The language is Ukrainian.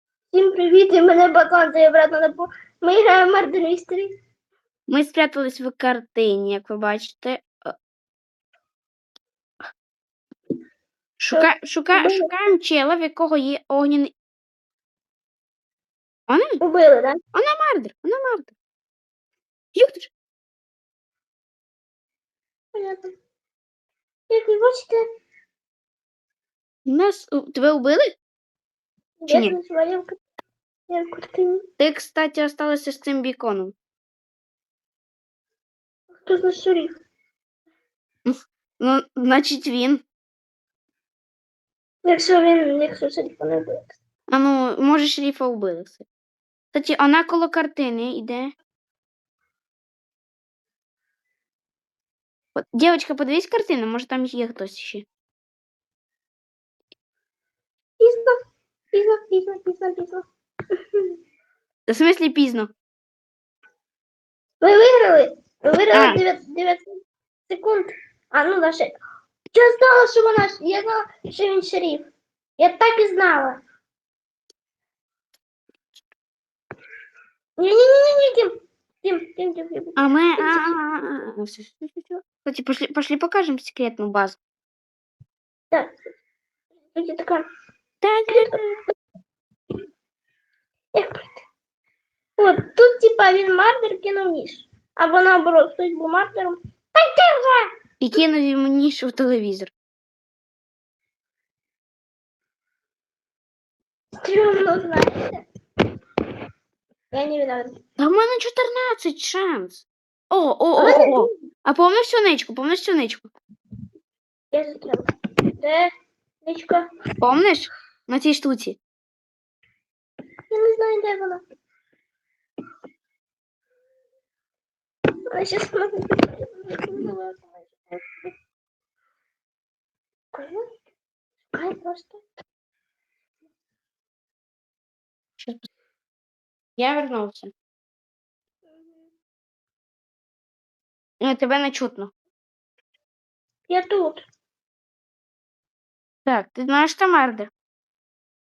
Всім привіт, і мене Баклан, це обратно на по. Ми граємо Murder Mystery. Ми спрятались в картині, як ви бачите. Шука... Шука... Шукаємо чела, в якого є огняний. Вона Убили, так? мардер, вона мардер. Юх ти ж. Понятно. Як ви бачите, Нас... у- Тебе вбили? Чи ні? я в картині. Ти, кстати, осталася з цим біконом. Хто з нас шурів? Ну, значить він. Якщо він, якщо шерифа не буде. А ну, може, шерифа вбили. все. Кстати, вона коло картини йде. От, Дівчинка, подивись картину, може там є хтось ще. пізно, пізно, пізно. В смислі пізно? Ви виграли? Ви виграли А. 9, 9 секунд. А ну наше. Я знала, что вона наш, я знала, что он шериф. Я так и знала. Не не не Тім. Тим, Тим Тим Тим. А мы... А, а, а, Кстати, пошли, пошли покажем секретную базу. Тут я така. Да, да, да. Як пройти? От, тут, типа, він мардер кинув ніж. Або наоборот, хтось був мардером. Та йди вже! і кинув йому ніж у телевізор. Стрьомно, знаєте. Я не виновата. Та в мене 14 шанс. О, о, о, о. А помниш сюничку, помниш сюничку? Я застряла. Де? Нічка. Помниш? На цій штуці. Я не знаю, де вона. А вона Шукай просто. Пос- Я вернувся. Е, Тебе не чутно. Я тут. Так, ти знаєш Тамарди?